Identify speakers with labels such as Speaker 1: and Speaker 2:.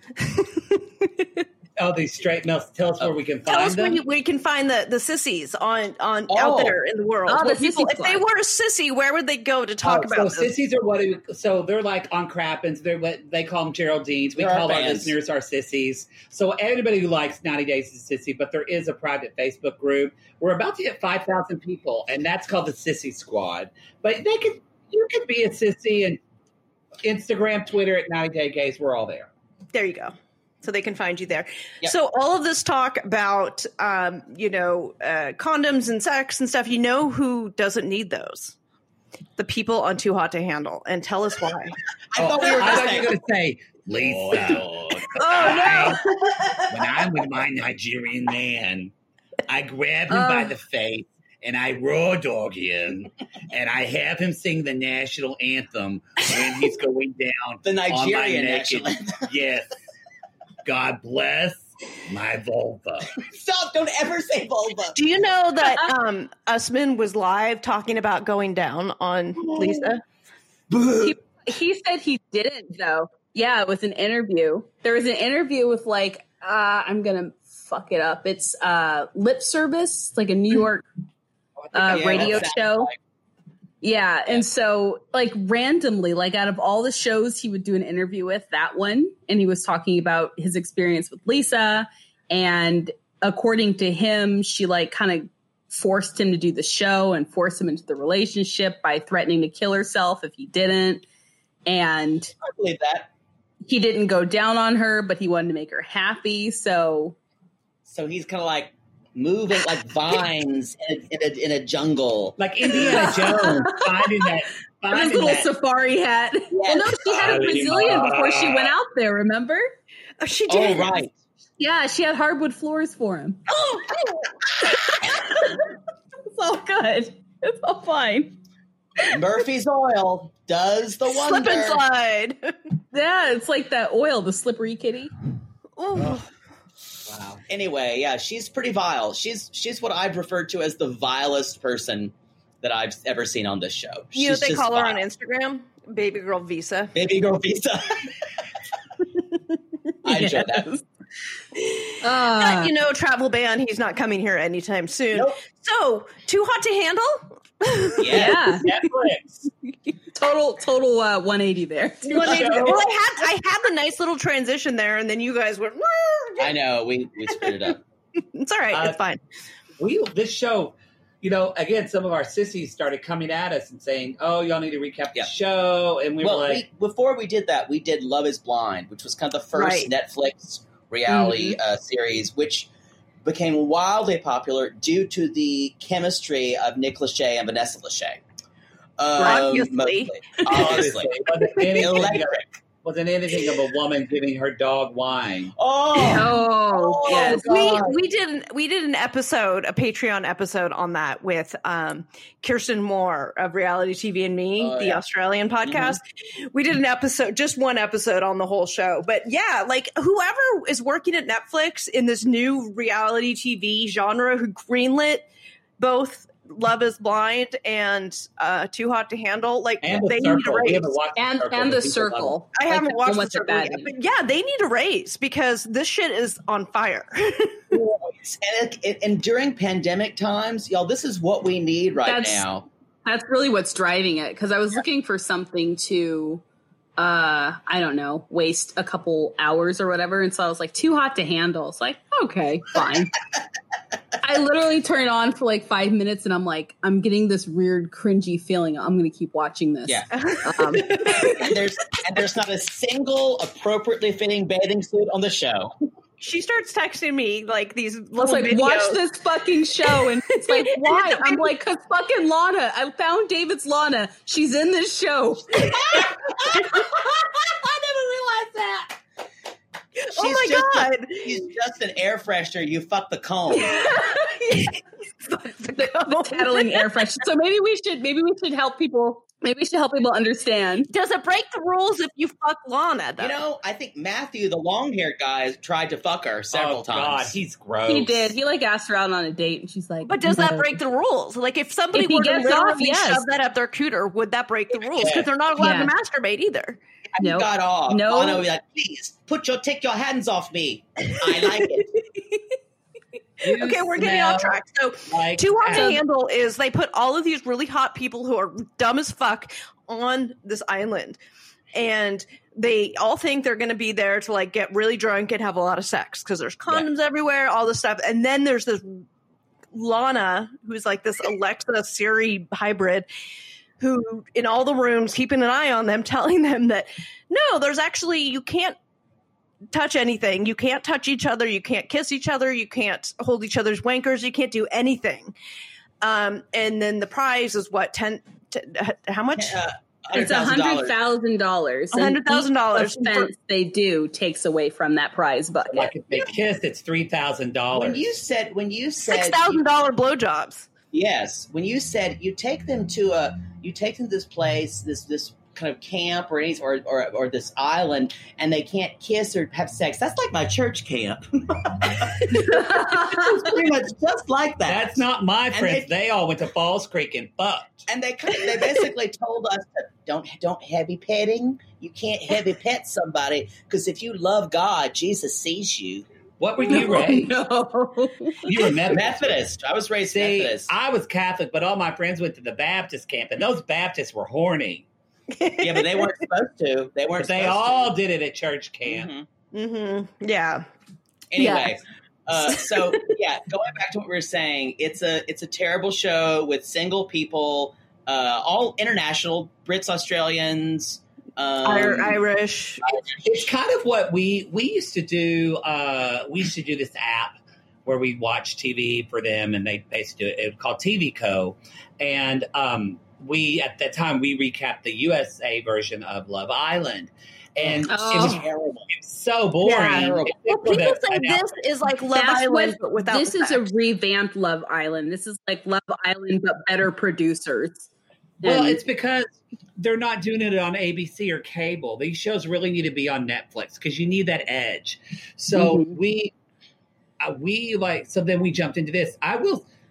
Speaker 1: cookies.
Speaker 2: oh, these straight males. Tell us where we can
Speaker 1: Tell
Speaker 2: find
Speaker 1: us where
Speaker 2: them.
Speaker 1: you, where you can find the, the sissies on, on
Speaker 3: Oh.
Speaker 1: out there in the world.
Speaker 4: Oh, the
Speaker 1: What people-
Speaker 4: sissy
Speaker 1: if they
Speaker 4: squad.
Speaker 1: were a sissy, where would they go to talk
Speaker 2: Oh,
Speaker 1: about
Speaker 2: so
Speaker 1: this?
Speaker 2: sissies are what it- so they're like on crappins. They're what they call them Geraldines. We
Speaker 3: They're our
Speaker 2: call our
Speaker 3: fans.
Speaker 2: listeners our sissies. So anybody who likes 90 Days is a sissy, but there is a private Facebook group. We're about to hit 5,000 people, and that's called the Sissy Squad. But they could you could be a sissy and Instagram, Twitter at 90 Day Gays. We're all there.
Speaker 1: there you go so they can find you there
Speaker 3: Yep.
Speaker 1: so all of this talk about um, you know uh, condoms and sex and stuff you know who doesn't need those the people on too hot to handle and tell us why
Speaker 3: I thought we were
Speaker 2: Oh, I
Speaker 3: gonna
Speaker 2: thought
Speaker 3: say-
Speaker 2: you were going to say Lisa.
Speaker 1: oh
Speaker 2: when I'm with my Nigerian man, I grab him by the face and I raw dog him and I have him sing the national anthem when he's going down.
Speaker 3: the
Speaker 2: on my
Speaker 3: Nigerian
Speaker 2: naked-
Speaker 3: actually.
Speaker 2: Yes. God bless my vulva.
Speaker 3: Stop! Don't ever say vulva.
Speaker 1: do you know that um, usman was live talking about going down on lisa
Speaker 4: he said he didn't though. Yeah, it was an interview. There was an interview with like, uh, I'm gonna fuck it up. It's uh, lip service, like a New York uh,
Speaker 3: Yeah,
Speaker 4: radio
Speaker 3: that sounds
Speaker 4: show. Yeah, and so like randomly, like out of all the shows he would do an interview with, that one, and he was talking about his experience with Lisa, and according to him, she like kind of forced him to do the show and forced him into the relationship by threatening to kill herself if he didn't, and
Speaker 3: I believe that.
Speaker 4: he didn't go down on her, but he wanted to make her happy, so
Speaker 3: So he's kind of like moving like vines in a, in a, in a jungle.
Speaker 2: Like Indiana Jones finding that.
Speaker 4: With his
Speaker 2: Finding
Speaker 4: little
Speaker 2: that
Speaker 4: safari hat. Well, no, she had a Brazilian before she went out there. Remember?
Speaker 1: oh, she
Speaker 3: Oh
Speaker 1: did
Speaker 3: right.
Speaker 4: Yeah, she had hardwood floors for him.
Speaker 1: Oh,
Speaker 4: It's all good. It's all fine.
Speaker 3: Murphy's oil does the
Speaker 1: slip
Speaker 3: wonder.
Speaker 1: and slide
Speaker 4: Yeah, it's like that oil, the slippery kitty.
Speaker 3: Oh,
Speaker 1: Ooh.
Speaker 2: wow.
Speaker 3: Anyway, yeah, she's pretty vile. She's she's what I've referred to as the vilest person that I've ever seen on this show.
Speaker 1: you know
Speaker 3: She's
Speaker 1: they
Speaker 3: just
Speaker 1: call her on
Speaker 3: vile.
Speaker 1: instagram baby girl visa
Speaker 3: Baby girl visa. I enjoy that.
Speaker 4: Uh,
Speaker 1: But, you know, travel ban. He's not coming here anytime soon.
Speaker 3: Uh. Nope.
Speaker 1: So, too hot to handle.
Speaker 3: Yeah.
Speaker 4: yeah,
Speaker 2: Netflix.
Speaker 4: total total uh, 180 there.
Speaker 1: Well, I had I had the nice little transition there, and then you guys went. "Woo."
Speaker 3: I know. We we screwed it up.
Speaker 1: It's all right.
Speaker 2: Uh,
Speaker 1: it's fine.
Speaker 2: we this show, you know, again, some of our sissies started coming at us and saying, "Oh, y'all need to recap
Speaker 3: Yeah.
Speaker 2: the show," and we
Speaker 3: well,
Speaker 2: were like,
Speaker 3: we, before we did that, we did Love Is Blind, which was kind of the first
Speaker 1: Right.
Speaker 3: Netflix reality uh, series, which became wildly popular due to the chemistry of Nick Lachey and Vanessa Lachey. Um,
Speaker 1: Obviously.
Speaker 3: mostly.
Speaker 2: "Honestly,
Speaker 3: obviously,
Speaker 2: wasn't anything,
Speaker 3: electric.
Speaker 2: wasn't anything of a woman giving her dog wine."
Speaker 3: Oh,
Speaker 4: Oh, yes.
Speaker 1: we we did an, we did an episode, a Patreon episode on that with um, Kirsten Moore of Reality TV and Me,
Speaker 3: Oh,
Speaker 1: the
Speaker 3: yeah.
Speaker 1: Australian
Speaker 2: Mm-hmm.
Speaker 1: podcast. We did an episode, just one episode on the whole show. But yeah, like whoever is working at Netflix in this new reality TV genre who greenlit both Love Is Blind and uh, Too Hot to Handle, like
Speaker 2: And the
Speaker 1: they need a
Speaker 2: circle, we
Speaker 1: raise.
Speaker 2: haven't watched
Speaker 4: And
Speaker 2: circle.
Speaker 4: and
Speaker 2: I
Speaker 4: the
Speaker 2: think we'll love
Speaker 4: circle.
Speaker 1: I
Speaker 4: Like,
Speaker 1: haven't watched
Speaker 4: what's
Speaker 1: the
Speaker 4: it bad
Speaker 1: circle yet,
Speaker 4: in?
Speaker 1: but yeah, they need a raise because this shit is on fire.
Speaker 3: and, it, it- and during pandemic times, y'all, this is what we need right
Speaker 4: That's-
Speaker 3: now.
Speaker 4: That's really what's driving it because I was looking for something to, uh, I don't know, waste a couple hours or whatever, and so I was like, too hot to handle. It's like, okay, fine. I literally turn it on for like five minutes, and I'm like, I'm getting this weird cringy feeling. I'm gonna keep watching this.
Speaker 3: Yeah.
Speaker 4: Um,
Speaker 3: And there's and there's not a single appropriately fitting bathing suit on the show.
Speaker 1: she starts texting me like these
Speaker 4: I was
Speaker 1: little
Speaker 4: like,
Speaker 1: videos.
Speaker 4: watch this fucking show, and it's like, why? I'm like, cause fucking Lana. I found David's Lana. She's in this show.
Speaker 3: I never realized that.
Speaker 1: Oh my
Speaker 3: just a-
Speaker 1: God.
Speaker 3: she's just an air freshener. You fuck the comb.
Speaker 4: the tattling air fresh. So maybe we should maybe we should help people. Maybe we should help people understand.
Speaker 1: Does it break the rules if you fuck Lana? Though
Speaker 3: You know, I think Matthew, the long haired guy, tried to fuck her several
Speaker 2: oh, God,
Speaker 3: times.
Speaker 2: he's gross.
Speaker 4: He did. He like asked her out on a date, and she's like,
Speaker 1: But does that
Speaker 4: "No."
Speaker 1: break the rules? Like, if somebody
Speaker 4: If he
Speaker 1: were to
Speaker 4: gets
Speaker 1: literally
Speaker 4: off, yes.
Speaker 1: shove that up their cooter, would that break the rules?
Speaker 3: Yeah.
Speaker 1: Because they're not allowed
Speaker 4: Yeah.
Speaker 1: to masturbate either.
Speaker 3: He
Speaker 4: Nope.
Speaker 3: got off.
Speaker 4: No.
Speaker 3: Lana would be like, please put your take your hands off me. I like it.
Speaker 2: You
Speaker 1: Okay, we're getting off
Speaker 2: smell
Speaker 1: track. So,
Speaker 2: Like
Speaker 1: Two on
Speaker 2: ass.
Speaker 1: the handle is they put all of these really hot people who are dumb as fuck on this island, and they all think they're going to be there to like get really drunk and have a lot of sex because there's condoms everywhere, all this stuff, and then there's this Lana who's like this Alexa Siri hybrid. Who in all the rooms keeping an eye on them, telling them that no, there's actually you can't touch anything. You can't touch each other. You can't kiss each other. You can't hold each other's wankers. You can't do anything. Um, and then the prize is what ten? t- uh, how much?
Speaker 3: Uh,
Speaker 4: It's a hundred
Speaker 3: $100,000.
Speaker 4: thousand dollars. and
Speaker 1: $100,000
Speaker 4: each Offense they do takes away from that prize bucket.
Speaker 2: Like if they kiss, it's three thousand
Speaker 3: When
Speaker 2: dollars.
Speaker 3: you said, when you said,
Speaker 1: Six thousand dollar blowjobs.
Speaker 3: yes, when you said you take them to a, you take them to this place, this, this kind of camp or, any, or, or, or this island, and they can't kiss or have sex. That's like my church camp. it's pretty much just like that.
Speaker 2: That's not my
Speaker 3: And
Speaker 2: friends.
Speaker 3: they-
Speaker 2: They, all went to Falls Creek and fucked.
Speaker 3: and they kind of, they basically told us that don't don't heavy petting. You can't heavy pet somebody because if you love God, Jesus sees you.
Speaker 2: What were you raised?
Speaker 4: no.
Speaker 2: You were Methodist.
Speaker 3: Methodist. I was raised
Speaker 2: See,
Speaker 3: Methodist.
Speaker 2: I was Catholic, but all my friends went to the Baptist camp, and those Baptists were horny.
Speaker 3: yeah, but they weren't supposed to. They weren't.
Speaker 2: But they
Speaker 3: supposed
Speaker 2: all
Speaker 3: To.
Speaker 2: did it at church camp.
Speaker 3: Mhm.
Speaker 1: hmm Yeah,
Speaker 3: Anyway. Uh, so yeah, going back to what we were saying, it's a it's a terrible show with single people, uh, all international Brits, Australians, um,
Speaker 1: Ir- Irish.
Speaker 2: It's kind of what we we used to do. Uh, we used to do this app where we watch TV for them, and they basically do it. It was called TV Co. And um, we at that time we recapped the USA version of Love Island, and it was
Speaker 4: Oh.
Speaker 3: terrible.
Speaker 2: so boring.
Speaker 1: Yeah.
Speaker 2: Except
Speaker 1: Well,
Speaker 2: for
Speaker 1: people
Speaker 2: the
Speaker 1: say
Speaker 2: announcement.
Speaker 1: this is like Love
Speaker 4: That's
Speaker 1: Island,
Speaker 4: what-
Speaker 1: but without.
Speaker 4: this
Speaker 1: the
Speaker 4: is a
Speaker 1: sex.
Speaker 4: revamped Love Island. This is like Love Island, but better producers.
Speaker 2: Well,
Speaker 4: And-
Speaker 2: it's because they're not doing it on ABC or cable. These shows really need to be on Netflix because you need that edge. So
Speaker 1: Mm-hmm.
Speaker 4: Mhm.
Speaker 2: we, uh, we like. So then we jumped into this. I will.